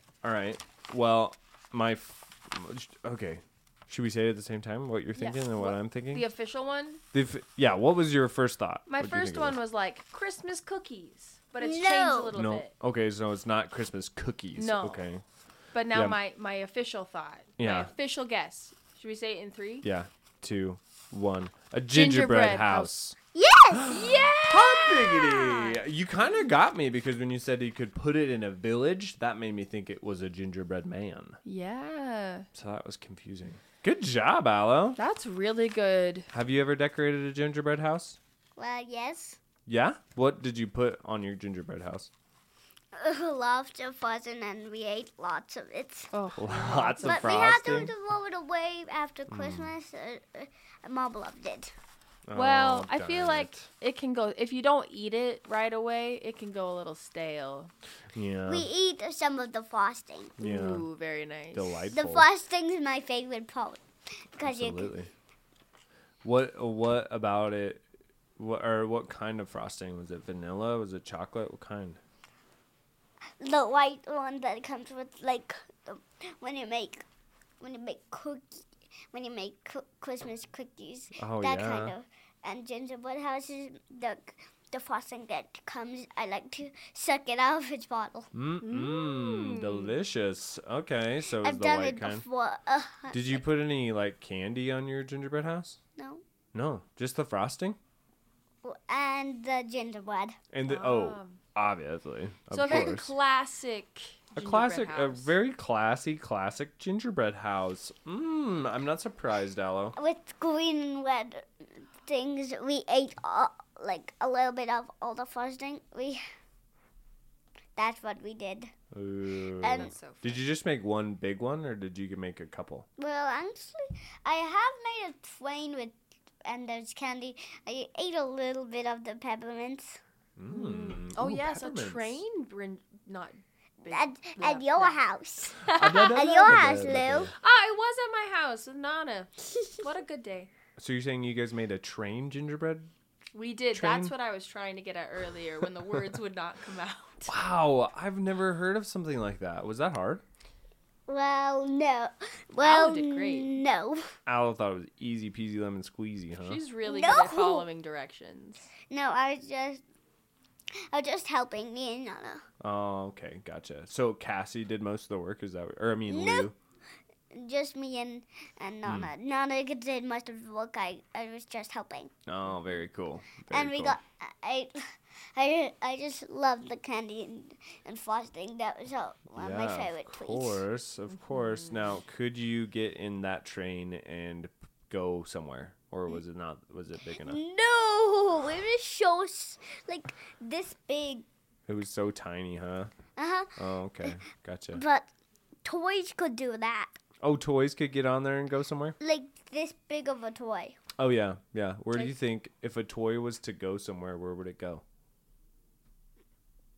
All right. Well, my. F- okay. Should we say it at the same time what you're thinking and what, What- I'm thinking? The official one? The f- yeah. What was your first thought? My What'd you think first it one was like Christmas cookies, but it's changed a No. little No. bit. Okay. So it's not Christmas cookies. No. Okay. But now Yeah. my my official thought, my Yeah. official guess. Should we say it in three? Yeah. Two, one. A gingerbread, Gingerbread house. Yes. Yeah. Ah. Hot diggity! You kind of got me because when you said you could put it in a village, that made me think it was a gingerbread man. Yeah. So that was confusing. Good job, Aloe. That's really good. Have you ever decorated a gingerbread house? well, yes. Yeah. What did you put on your gingerbread house? lots of frozen, and we ate lots of it. Oh. Lots of but we had to frosting. Hmm. throw it away after Christmas. Uh, uh, Mom loved it. Well, Oh, I darn feel like it can go if you don't eat it right away, it can go a little stale. it. yeah, We eat some of the frosting. yeah, Ooh, very nice. delightful. The frosting is my favorite part because you can, Absolutely. What what about it? What or what kind of frosting was it? Vanilla? Was it chocolate? What kind? the white one that comes with like the, when you make when you make cookie when you make coo- Christmas cookies. Oh, that yeah. kind of and gingerbread houses the the frosting that comes. I like to suck it out of its bottle. Mm, mm, delicious. Okay, so it was I've the done white it kind. before. Uh, Did you put any like candy on your gingerbread house? no. No, just the frosting. And the gingerbread. And the oh, obviously, of Um, Ah. So a very course, classic. a gingerbread classic, a house. very classy, classic gingerbread house. Mmm, I'm not surprised, Aloe. with green and red things. We ate all, like a little bit of all the frosting. We that's what we did. Ooh. And So Did you just make one big one, or did you make a couple? well, actually, I have made a train with and there's candy. I ate a little bit of the peppermints. Mm. Oh Ooh, yes, a peppermints. train brin- not big- At at yeah, your yeah. house, Ah, blah, blah, At blah, your blah, house, blah, blah. Lou. Oh, it was at my house with Nana. what a good day. So you're saying you guys made a train gingerbread? We did. Train- That's what I was trying to get at earlier when the words would not come out. Wow, I've never heard of something like that. Was that hard? Well, no. Well, did great. no. Al thought it was easy peasy lemon squeezy, huh? She's really No. good at following directions. No, I was just, I was just helping me and Nana. Oh, okay, gotcha. So Cassie did most of the work, is that? Or I mean, No. Lou. just me and, and Nana. Nana did most of the work. I, I was just helping. Oh, very cool. Very and we cool. got I, I I just loved the candy and, and frosting. That was all, one of my favorite Mm-hmm. Of treats. course, of course. Now, could you get in that train and go somewhere, Mm. or was it not? Was it big enough? No, it was so s- like this big. It was so tiny, huh? Uh huh. Oh, okay, gotcha. But toys could do that. Oh, toys could get on there and go somewhere. Like this big of a toy. Oh yeah, yeah. Where do I- you think if a toy was to go somewhere, where would it go?